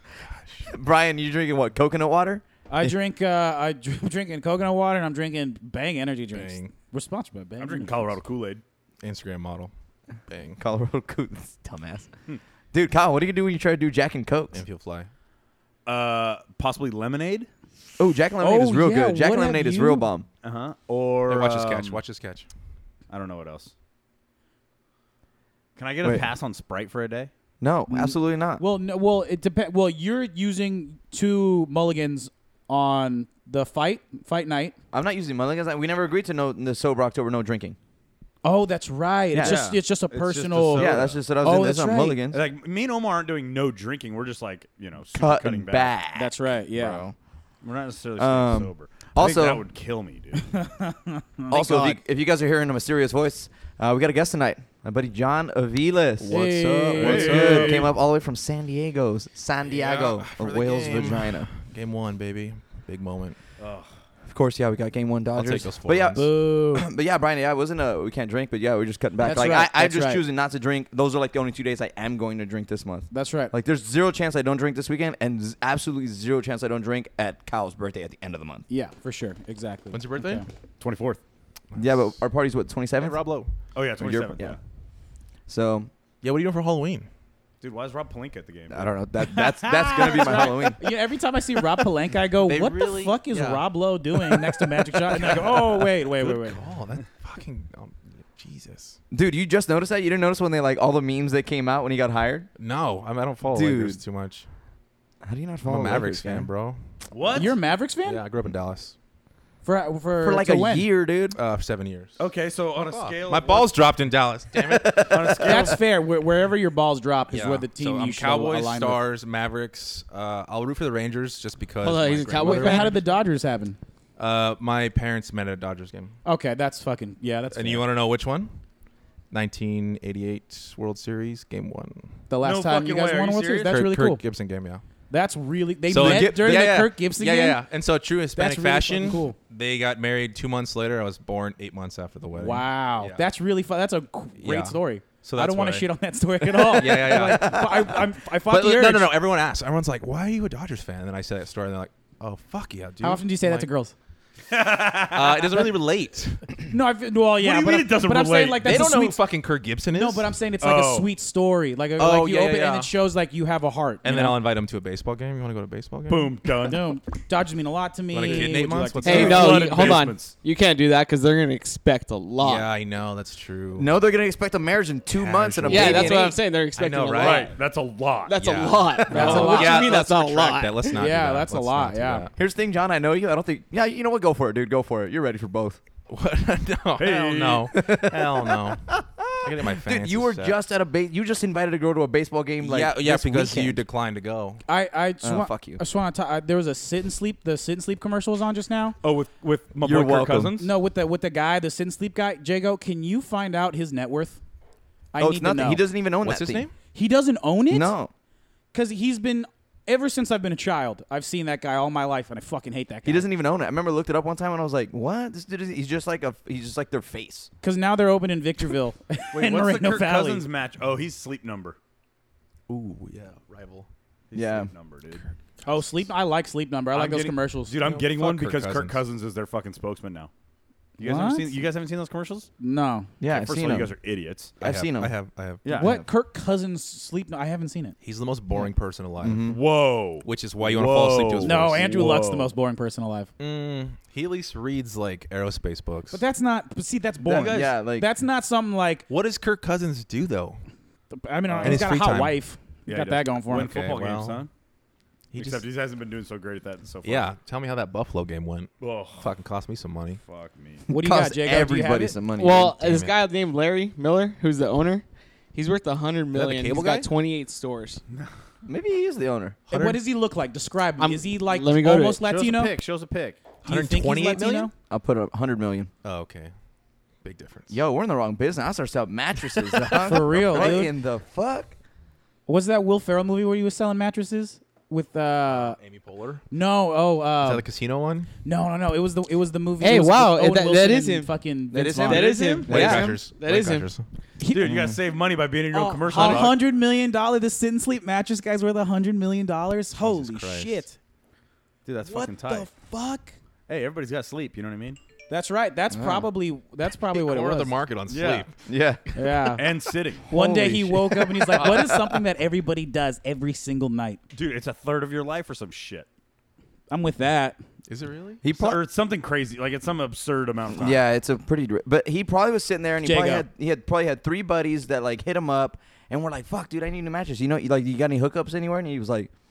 Brian, you drinking what? Coconut water? I drink. Uh, I dr- I'm drinking coconut water and I'm drinking Bang energy drinks. Bang. We're sponsored by Bang. I'm drinking Energy. Colorado Kool Aid. Instagram model. Bang. Colorado Coke, dumbass. Hmm. Dude, Kyle, what do you do when you try to do Jack and Cokes? And he'll fly. Uh, possibly lemonade. Oh, Jack and Lemonade is Oh, real yeah, good. Jack what and have Lemonade is you- real bomb. Uh huh. Or Hey, watch this um, catch. Watch this catch. I don't know what else. Can I get a Wait. pass on Sprite for a day? No, absolutely not. Well, no, well, it depends. Well, you're using two mulligans on the fight fight night. I'm not using Mulligan's. We never agreed to no the sober October no drinking. Oh, that's right. Yeah. It's just it's just a It's just a personal. Oh, yeah, yeah. that's just what I was Oh, doing. that's That's, not right. Mulligan's. Like me and Omar aren't doing no drinking. We're just like you know super Cutting, cutting back. that's right. Yeah. bro. We're not necessarily staying Um, sober. I think also- that would kill me, dude. Also, if you, if you guys are hearing a mysterious voice, uh, we got a guest tonight. My buddy John Aviles. What's up? Hey. What's good? Came up all the way from San Diego's San Diego, Yeah, for of the Wales game. vagina. Game one, baby. Big moment. Of course, yeah, we got game one Dodgers. take those four but yeah, wins. Boo. but yeah, Brian, yeah, it wasn't a we can't drink, but yeah, we're just cutting back. That's like right, I, I'm that's just right. choosing not to drink. Those are like the only two days I am going to drink this month. that's right. Like, there's zero chance I don't drink this weekend, and z- absolutely zero chance I don't drink at Kyle's birthday at the end of the month. yeah, for sure. Exactly. When's your birthday? Okay. Twenty fourth. Yeah, but our party's what 27th. Rob Lowe. Oh yeah, twenty You're- seventh. yeah. Yeah. So Yeah, what are you doing for Halloween? Dude, why is Rob Palinka at the game? I don't know. That that's that's gonna be my Halloween. You know, every time I see Rob Palenka, I go, They "What really- the fuck is yeah. Rob Lowe doing next to Magic Shot?" And I go, "Oh wait, wait, wait, wait." Oh, that fucking um, Jesus. Dude, you just noticed that? You didn't notice when they like all the memes that came out when he got hired? No, I, mean, I don't follow Dude. Lakers too much. How do you not I'm follow a Mavericks Lakers, fan, man? bro. What? You're a Mavericks fan Yeah, I grew up in Dallas for uh, for For like to a when? year, dude. uh, for seven years. okay, so on a Oh, scale. My of balls dropped in Dallas. Damn it. What, on a scale That's of, fair. Where, wherever your balls drop is Yeah. where the team so you I'm should Cowboys, align with. Stars, Mavericks. Uh, I'll root for the Rangers just because. Hold on, my he's a grandmother- Wait, but how did the Dodgers happen? Uh, my parents met at a Dodgers game, Okay, that's fucking yeah. That's and fair. you want to know which one? 1988 World Series, Game One. the last No time you fucking guys way. Are won a you World Series. serious? That's Kirk, really Kirk cool. Gibson game, yeah. That's really they So met Gib- during yeah, the yeah. Kirk Gibson yeah, game. Yeah, yeah. And so true Hispanic That's really fashion. fucking cool. They got married two months later. I was born eight months after the wedding. Wow, Yeah. that's really fun. That's a great Yeah. story. So I that's don't want why- to shit on that story at all. Yeah, yeah, yeah. Like, I, I'm, I fought But the li- urge. no, no, no. Everyone asks. Everyone's like, "Why are you a Dodgers fan?" And then I say that story, and they're like, "Oh, fuck yeah, dude." How often do you say I'm that to like, girls? Uh, it doesn't really relate. No, I've, What do well, yeah. you but mean I'm- it doesn't But I'm saying relate? like that's they don't a know sweet who fucking Kirk Gibson is. No, but I'm saying it's like a Oh. sweet story. Like, Oh, like you yeah, yeah, open and yeah. it shows like you have a heart. and you then know? I'll invite him to a baseball game. You want to go to a baseball game? boom done. No, Dodgers mean a lot to me. Want a kid in Would eight you months? Like to What's Hey, take- up? no, Flooded you, hold on. basements. You can't do that because they're gonna expect a lot. Yeah, I know that's true. No, they're gonna expect a marriage in two months and a Casual. Yeah, baby. that's in what eight. I'm saying. They're expecting know, a right? lot. Right, that's a lot. That's Yeah. a lot. That's a bro. lot. What do Oh, Yeah, you mean let's that's a retract lot? That. Let's not. Yeah, do that. that's a Let's lot, not do yeah. that. Here's the thing, John. I know you. I don't think. Yeah, you know what? Go for it, dude. Go for it. You're ready for both. What? no, hell Hey. no, hell no. I gotta get my Dude, fancy you were set. just at a base. You just invited a girl to a baseball game. Like yeah, yeah, this because you weekend. declined to go. I, I just Oh, want, fuck you. I just want to. I, there was a sit and sleep. The sit and sleep commercial was on just now. Oh, with with my You're boy Kirk welcome. Cousins. No, with the with the guy, the sit and sleep guy, Jago. Can you find out his net worth? I Oh, need it's to nothing. know. He doesn't even own What's that his team. name? He doesn't own it. No, because he's been ever since I've been a child. I've seen that guy all my life, and I fucking hate that guy. he doesn't even own it. I remember I looked it up one time and I was like, "What? This dude? Is, he's just like a. He's just like their face." Because now they're open in Victorville Wait, and what's Moreno the Kirk Valley. Cousins match? Oh, he's sleep number. Ooh, yeah, rival. He's Yeah. sleep number, dude. Oh, sleep. I like sleep number. I like I'm those getting- commercials. Dude, I'm getting fuck one Kirk because Kirk Cousins. Cousins is their fucking spokesman now. You guys What? haven't seen you guys haven't seen those commercials? no. Yeah, Okay, I've first seen of all, him. you guys are idiots. I've seen him. I have. I have. Yeah. What Kirk Cousins sleep? No, I haven't seen it. He's the most boring person alive, Whoa. which is why you want to fall asleep to his Whoa. No, voice. Andrew Luck's the Whoa. most boring person alive. Mm, he at least reads like aerospace books. But that's not. But see, that's boring. guys- Yeah, like- that's not something like. what does Kirk Cousins do though? I mean, in he's his got a free hot time. wife. He's Yeah, got he that does. going for Win him. Okay, football well, games, huh? He Except just, he hasn't been doing so great at that so far. yeah. Tell me how that Buffalo game went. Oh, Fucking cost me some money. fuck me. What do you got, Mm-hmm. Cost Jago? do you have everybody it? some money. Well, Damn this it. guy named Larry Miller, who's the owner, he's worth a hundred million. cable He's got guy? 28 stores. dude. maybe he is the owner. And what does he look like? Describe him. I'm- is he like let me go to almost it. Latino? Show us a pic. Show us a pic. Do you think he's 128 million? Latino? I'll put a hundred million. Oh, okay. Big difference. Yo, we're in the wrong business. I start selling mattresses. dog. For real, What dude. in the fuck? Was that Will Ferrell movie where you were selling mattresses with uh Amy Poehler. Is no oh that uh the casino one? no no no it was the it was the movie. Hey, it was wow, with Owen that- that Wilson is and him. Fucking That Vince is him. Vaughn. That is him. Lake yeah. Crashers. That Lake is him. Crashers. Dude, you gotta save money by being in your own commercial. Mm. A dog. Oh, hundred million dollar. The sit and sleep mattress guy's worth a hundred million dollars. Holy Christ. shit! Dude, that's What fucking tight. the fuck? hey, everybody's got sleep. You know what I mean? That's right. That's probably that's probably what it Corner of the was. market on Yeah. sleep. Yeah. Yeah. And sitting. One day Holy he shit. woke up and he's like, "What is something that everybody does every single night?" Dude, it's a third of your life or some shit. I'm with that. Is it really? He Or probably. it's something crazy. Like it's some absurd amount of time. Yeah, it's a pretty. dr- But he probably was sitting there, and he probably Jago. had he had probably had three buddies that like hit him up, and were like, "Fuck, dude, I need a mattress." You know, you, like you got any hookups anywhere? And he was like,